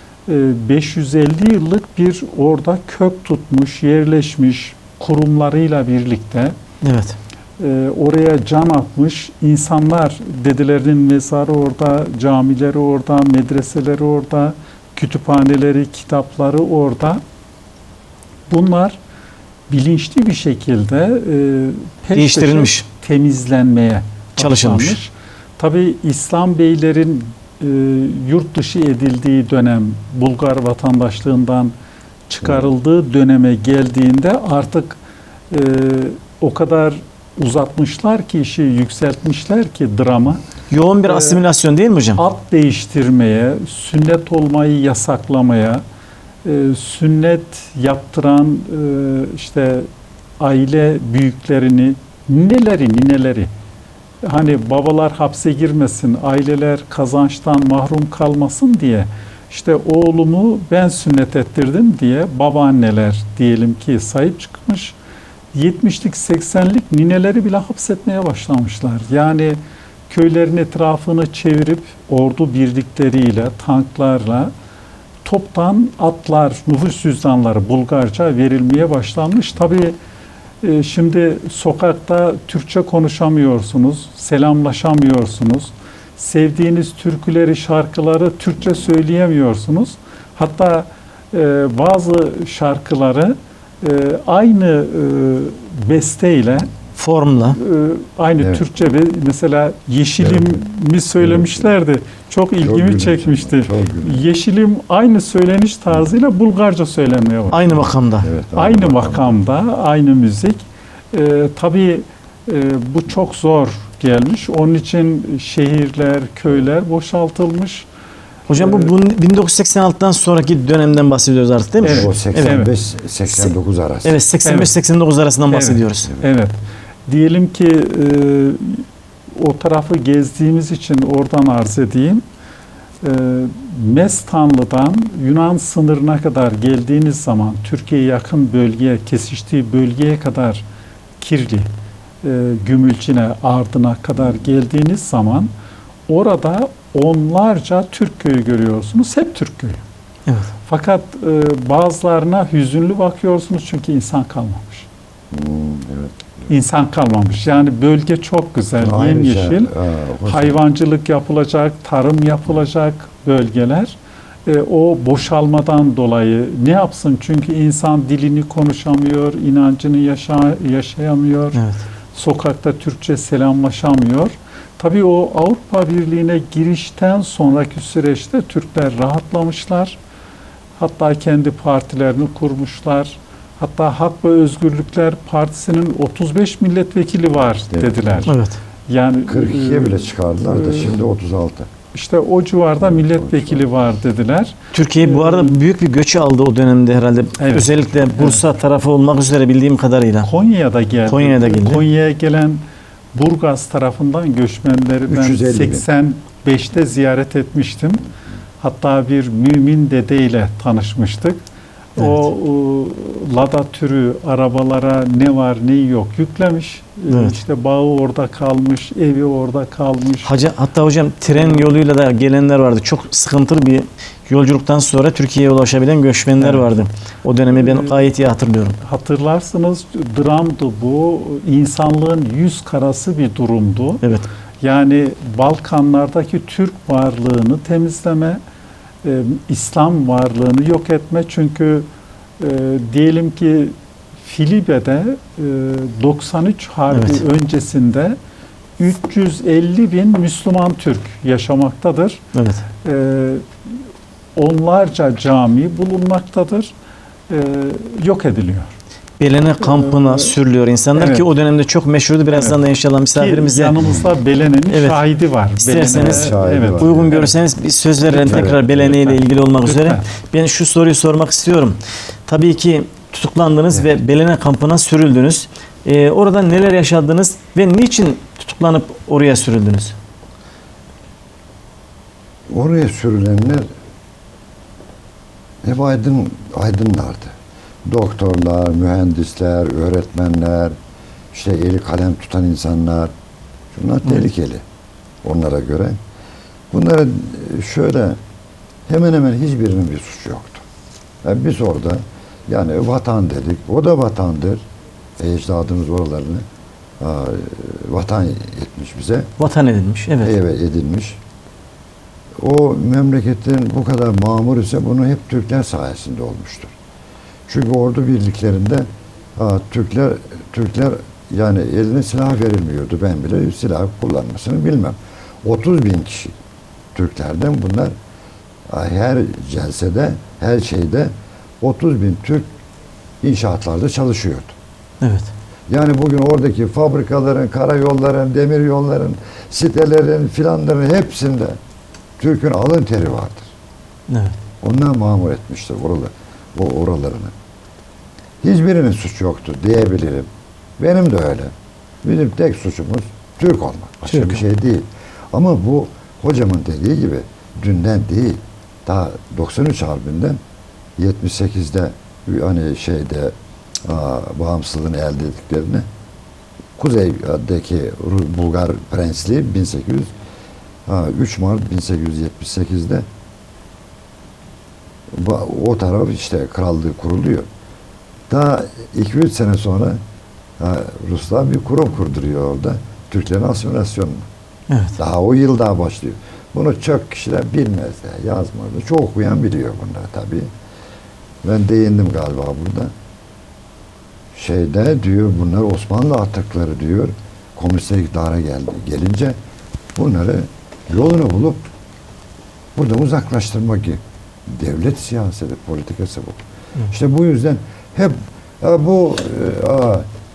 e, 550 yıllık bir orada kök tutmuş, yerleşmiş kurumlarıyla birlikte Evet. E, oraya can atmış insanlar, dedelerinin mezarı orada, camileri orada, medreseleri orada, kütüphaneleri, kitapları orada. Bunlar bilinçli bir şekilde e, peş Değiştirilmiş. temizlenmeye Çalışılmış. başlanmış. Tabii İslam beylerin e, yurt dışı edildiği dönem, Bulgar vatandaşlığından çıkarıldığı döneme geldiğinde artık e, o kadar uzatmışlar ki işi yükseltmişler ki drama Yoğun bir Ee, asimilasyon değil mi hocam? at değiştirmeye, sünnet olmayı yasaklamaya, e, sünnet yaptıran e, işte aile büyüklerini, nineleri, nineleri hani babalar hapse girmesin, aileler kazançtan mahrum kalmasın diye işte oğlumu ben sünnet ettirdim diye babaanneler diyelim ki sahip çıkmış. 70'lik 80'lik nineleri bile hapsetmeye başlamışlar. Yani köylerin etrafını çevirip ordu birlikleriyle, tanklarla toptan atlar, nüfus cüzdanları Bulgarca verilmeye başlanmış. Tabii e, şimdi sokakta Türkçe konuşamıyorsunuz, selamlaşamıyorsunuz. Sevdiğiniz türküleri, şarkıları Türkçe söyleyemiyorsunuz. Hatta e, bazı şarkıları e, aynı e, besteyle Formla. e, aynı Evet. Türkçe ve mesela yeşilim mi söylemişlerdi. Çok ilgimi gülünç. çekmişti. Çok. Yeşilim aynı söyleniş tarzıyla Bulgarca söylenmeye başladı. Aynı makamda. Evet, Aynı bakalım. makamda, aynı müzik. Ee, tabii e, bu çok zor gelmiş. Onun için şehirler, köyler boşaltılmış. Hocam bu Ee, bun- 1986'dan sonraki dönemden bahsediyoruz artık değil mi? Evet. O 85-89 arası. Evet 85-89 arasından Evet. bahsediyoruz. Evet. Diyelim ki e, o tarafı gezdiğimiz için oradan arz edeyim. E, Mestanlı'dan Yunan sınırına kadar geldiğiniz zaman Türkiye'ye yakın bölgeye, kesiştiği bölgeye kadar Kirli, e, Gümülcine, Ardın'a kadar geldiğiniz zaman orada onlarca Türk köyü görüyorsunuz. Hep Türk köyü. Evet. Fakat e, bazılarına hüzünlü bakıyorsunuz çünkü insan kalmamış. Hmm, evet. İnsan kalmamış. Yani bölge çok güzel, Ayrıca, yemyeşil. aa, hoş- Hayvancılık yapılacak, tarım yapılacak bölgeler. E, o boşalmadan dolayı ne yapsın? Çünkü insan dilini konuşamıyor, inancını yaşa, yaşayamıyor. Evet. Sokakta Türkçe selamlaşamıyor. Tabii o Avrupa Birliği'ne girişten sonraki süreçte Türkler rahatlamışlar. Hatta kendi partilerini kurmuşlar. Hatta Hak ve Özgürlükler Partisi'nin 35 milletvekili var Evet. dediler. Evet. Yani 42'ye e, bile çıkardılar da e, şimdi 36. işte o civarda milletvekili var dediler. Türkiye bu arada büyük bir göçü aldı o dönemde herhalde. Evet. Özellikle Bursa tarafı olmak üzere bildiğim kadarıyla. Konya'da geldi. Konya'da geldi. Konya'ya gelen Burgaz tarafından göçmenleri ben 350 bin. 85'te ziyaret etmiştim. Hatta bir mümin dedeyle tanışmıştık. O, o Lada türü arabalara ne var ne yok yüklemiş. Ee, Evet. İşte bağı orada kalmış, evi orada kalmış. Hacı, hatta hocam tren yoluyla da gelenler vardı. Çok sıkıntılı bir yolculuktan sonra Türkiye'ye ulaşabilen göçmenler Evet. vardı. O dönemi ben Ee, gayet iyi hatırlıyorum. Hatırlarsınız dramdı bu. İnsanlığın yüz karası bir durumdu. Evet. Yani Balkanlardaki Türk varlığını temizleme, e, İslam varlığını yok etme. Çünkü e, diyelim ki Filibe'de e, 93 Harbi Evet. öncesinde 350 bin Müslüman Türk yaşamaktadır. Evet. E, onlarca cami bulunmaktadır. E, yok ediliyor. Belene kampına Ee, sürülüyor insanlar evet. ki o dönemde çok meşhurdu. Birazdan da inşallah Ki misafirimize yanımızda Belene'nin Evet. şahidi var. İsterseniz- Belene- Şahidi evet. var. uygun Evet. görürseniz bir söz verelim Lütfen. tekrar Belene ile ilgili olmak Lütfen. üzere. Ben şu soruyu sormak istiyorum. Tabii ki tutuklandınız ve Belene kampına sürüldünüz. Ee, orada neler yaşadınız ve niçin tutuklanıp oraya sürüldünüz? Oraya sürülenler hep aydın, aydınlardı. Doktorlar, mühendisler, öğretmenler, işte eli kalem tutan insanlar. Şunlar tehlikeli. onlara göre. Bunların e, şöyle hemen hemen hiçbirinin bir suçu yoktu. Yani biz orada yani vatan dedik. O da vatandır. Ecdadımız oralarını e, vatan etmiş bize. Vatan edilmiş. Evet. Evet edilmiş. O memleketin bu kadar mamur ise bunu hep Türkler sayesinde olmuştur. Çünkü ordu birliklerinde aa, Türkler Türkler yani eline silah verilmiyordu. Ben bile silah kullanmasını bilmem. 30 bin kişi Türklerden bunlar her celsede, her şeyde 30 bin Türk inşaatlarda çalışıyordu. Evet. Yani bugün oradaki fabrikaların, karayolların, demir yolların, sitelerin filanların hepsinde Türk'ün alın teri vardır. Evet. Onlar mamur etmiştir oralı, o oralarını. Hiçbirinin suçu yoktu diyebilirim. Benim de öyle. Bizim tek suçumuz Türk olmak. Başka Türk bir şey değil. Ama bu hocamın dediği gibi dünden değil. Daha 93 Harbi'nden 78'de hani şeyde aa, bağımsızlığını elde ettiklerini Kuzey'deki Bulgar Prensliği 1800 ha, 3 Mart 1878'de ba- o taraf işte krallığı kuruluyor. Daha 2-3 sene sonra Ruslar bir kurum kurduruyor orada. Türklerin asimilasyonunu. Evet. Daha o yıl daha başlıyor. Bunu çok kişiler bilmezler, yazmadı. Çok okuyan biliyor bunları tabii. Ben değindim galiba burada. Şeyde diyor bunlar Osmanlı atakları diyor. Komünistler iktidara geldi. Gelince bunları yolunu bulup burada uzaklaştırmak gibi. Devlet siyaseti, politikası bu. İşte bu yüzden hep "Ya bu e, aa,